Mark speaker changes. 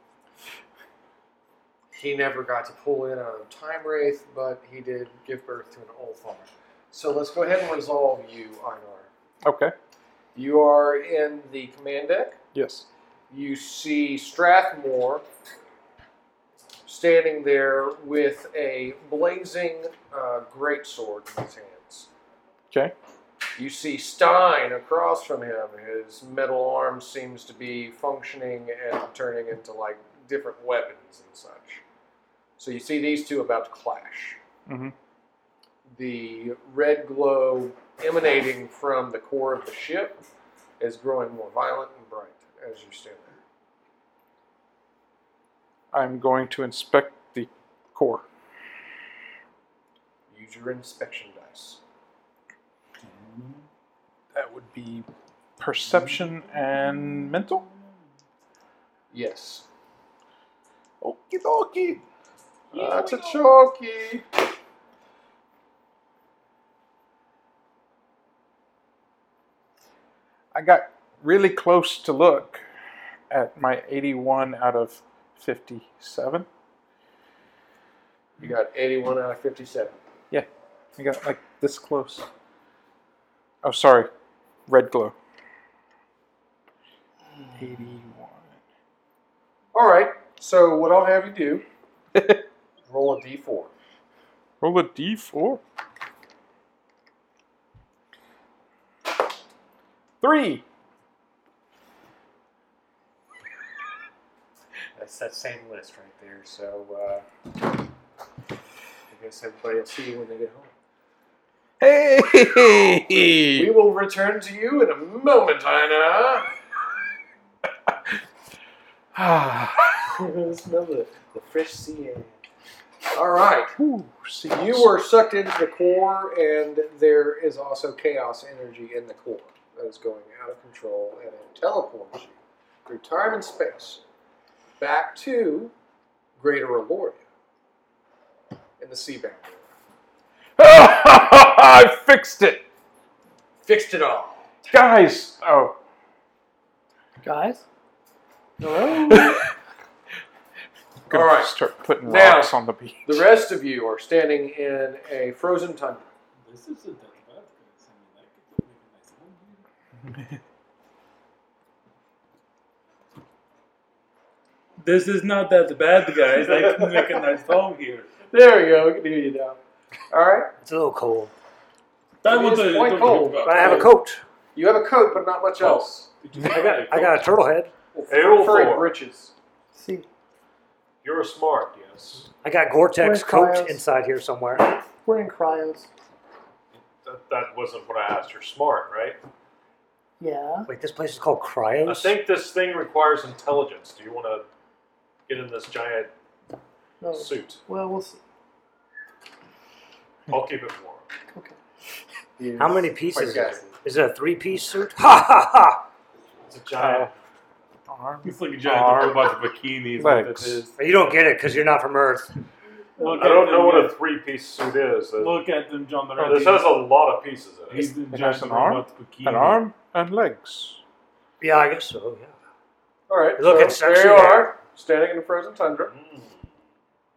Speaker 1: He never got to pull in on Time Wraith, but he did give birth to an Ulthar. So let's go ahead and resolve you, Einar.
Speaker 2: Okay.
Speaker 1: You are in the command deck.
Speaker 2: Yes.
Speaker 1: You see Strathmore standing there with a blazing uh, greatsword in his hands.
Speaker 2: Okay.
Speaker 1: You see Stein across from him. His metal arm seems to be functioning and turning into like different weapons and such. So you see these two about to clash.
Speaker 2: Mhm.
Speaker 1: The red glow emanating from the core of the ship is growing more violent and bright as you stand there.
Speaker 2: I'm going to inspect the core.
Speaker 1: Use your inspection dice.
Speaker 2: That would be perception and mental.
Speaker 1: Yes.
Speaker 2: Okie dokie.
Speaker 1: That's a chalky.
Speaker 2: I got really close to look at my 81 out of 57.
Speaker 1: You got 81 out of 57.
Speaker 2: I got like this close. Oh, sorry. Red glow. 81.
Speaker 1: All right. So what I'll have you do, roll a d4.
Speaker 2: Roll a d4. Three.
Speaker 1: That's that same list right there. So uh, I guess everybody will see you when they get home.
Speaker 2: Hey!
Speaker 1: We will return to you in a moment, Ina.
Speaker 2: Ah,
Speaker 1: Smell the, the fresh sea air. All right.
Speaker 2: ooh, see
Speaker 1: You were sucked into the core, and there is also chaos energy in the core that is going out of control, and it teleports you through time and space back to Greater Eloria in the Seabound.
Speaker 2: I fixed it,
Speaker 1: Fixed it all.
Speaker 2: guys. Oh,
Speaker 3: Guys? Hello?
Speaker 2: good
Speaker 1: All right.
Speaker 2: start putting
Speaker 1: Now-
Speaker 2: rocks on the beach.
Speaker 1: The rest of you are standing in a frozen tundra.
Speaker 4: This is a Dutch bathhouse. I mean, that could make a nice home here. This is not that bad, guys. I can make a nice home here.
Speaker 1: There we go. We can hear you now. All right.
Speaker 5: It's a little cold.
Speaker 1: It is quite cold.
Speaker 5: But I have a coat.
Speaker 1: You have a coat, but not
Speaker 5: Oh.
Speaker 1: much else.
Speaker 5: I got, I got a turtle head.
Speaker 1: Well,
Speaker 6: Hail
Speaker 1: furry
Speaker 6: Thor.
Speaker 1: breeches.
Speaker 3: See,
Speaker 6: You're smart, yes.
Speaker 5: I got Gore-Tex
Speaker 3: Where's
Speaker 5: coat
Speaker 3: Miles?
Speaker 5: inside here somewhere.
Speaker 3: we're in cryos.
Speaker 6: That, that wasn't what I asked. You're smart, right?
Speaker 3: Yeah.
Speaker 5: Wait, this place is called
Speaker 6: I
Speaker 5: Cryos.
Speaker 6: think this thing requires intelligence. Do you want to get in this giant
Speaker 3: No.
Speaker 6: suit?
Speaker 3: Well, we'll see.
Speaker 6: I'll keep it warm.
Speaker 3: Okay.
Speaker 5: How many pieces? Is
Speaker 1: Quite
Speaker 5: it?
Speaker 1: ghastly.
Speaker 5: Is it a three-piece suit? Ha ha ha!
Speaker 6: It's a giant.
Speaker 2: Arms.
Speaker 4: It's like a giant
Speaker 2: Arm.
Speaker 4: bunch of bikinis.
Speaker 2: Legs.
Speaker 5: You don't get it because you're not from Earth.
Speaker 4: Look
Speaker 2: Uh,
Speaker 6: I don't
Speaker 4: at
Speaker 6: know
Speaker 4: them,
Speaker 6: what a
Speaker 4: guys.
Speaker 6: three-piece suit is. Uh,
Speaker 4: Look at them, John. They're
Speaker 6: This has a lot of pieces in it.
Speaker 4: He's in
Speaker 2: It
Speaker 4: giant
Speaker 2: has an arm?
Speaker 4: robot bikini.
Speaker 2: An arm and legs.
Speaker 5: Yeah, I guess so. Yeah.
Speaker 1: All right.
Speaker 5: Look,
Speaker 1: so
Speaker 5: it's
Speaker 1: there
Speaker 5: sexy
Speaker 1: you
Speaker 5: there.
Speaker 1: are, standing in the frozen tundra.
Speaker 6: Mm.